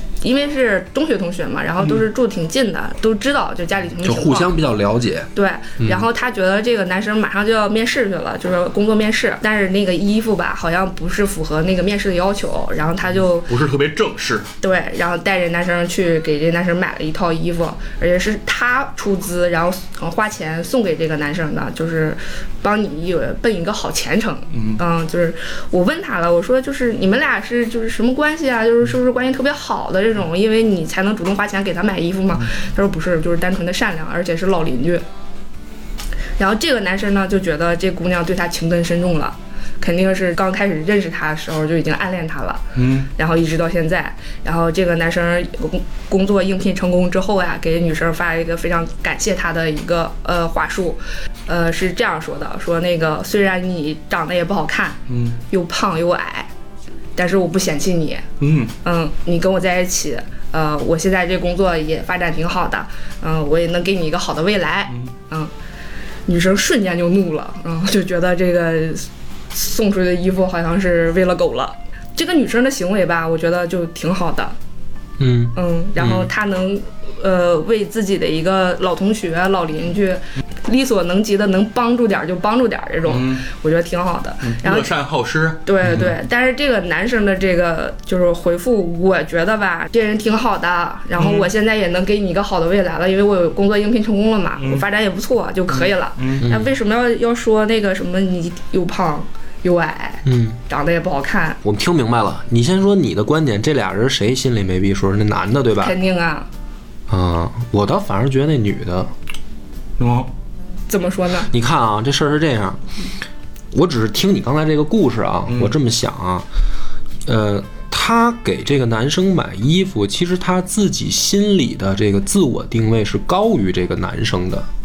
因为是中学同学嘛，然后都是住挺近的，都知道就家里什么嗯就情互况。相嗯比较了解，对，然后他觉得这个男生马上就要面试去了，就是工作面试，但是那个衣服吧，好像不是符合那个面试的要求，然后他就不是特别正式，对，然后带着男生去给这男生买了一套衣服，而且是他出资，然后呃花钱送给这个男生的，就是帮你有奔一个好前程。嗯就是我问他了，我说就是你们俩是就是什么关系啊？就是是不是关系特别好的这种？因为你才能主动花钱给他买衣服嘛。他说不是，就是单纯的善良，而且是老邻居。然后这个男生呢就觉得这姑娘对他情根深重了，肯定是刚开始认识他的时候就已经暗恋他了。嗯，然后一直到现在，然后这个男生工工作应聘成功之后呀，给女生发了一个非常感谢他的一个呃话术，呃是这样说的：说那个虽然你长得也不好看，嗯，又胖又矮，但是我不嫌弃你，嗯，嗯，你跟我在一起，呃，我现在这工作也发展挺好的，嗯、我也能给你一个好的未来，嗯，女生瞬间就怒了，嗯，就觉得这个送出去的衣服好像是喂了狗了。这个女生的行为吧，我觉得就挺好的，嗯嗯，然后她能，呃，为自己的一个老同学、老邻居，力所能及的能帮助点儿就帮助点儿这种，嗯我觉得挺好的。然后乐善好施，对对，嗯但是这个男生的这个就是回复，我觉得吧，这人挺好的，然嗯后我现在也能给你一个好的未来了，因为我有工作应聘成功了嘛，我发展也不错就可以了。嗯那为什么要要说那个什么你又胖又矮，嗯，长得也不好看？我们听明白了，你先说你的观点，这俩人谁心里没逼数？那男的对吧？肯定啊，啊，我倒反而觉得那女的，哦，怎么说呢？你看啊，这事儿是这样，我只是听你刚才这个故事啊，我这么想啊，呃，她给这个男生买衣服，其实她自己心里的这个自我定位是高于这个男生的，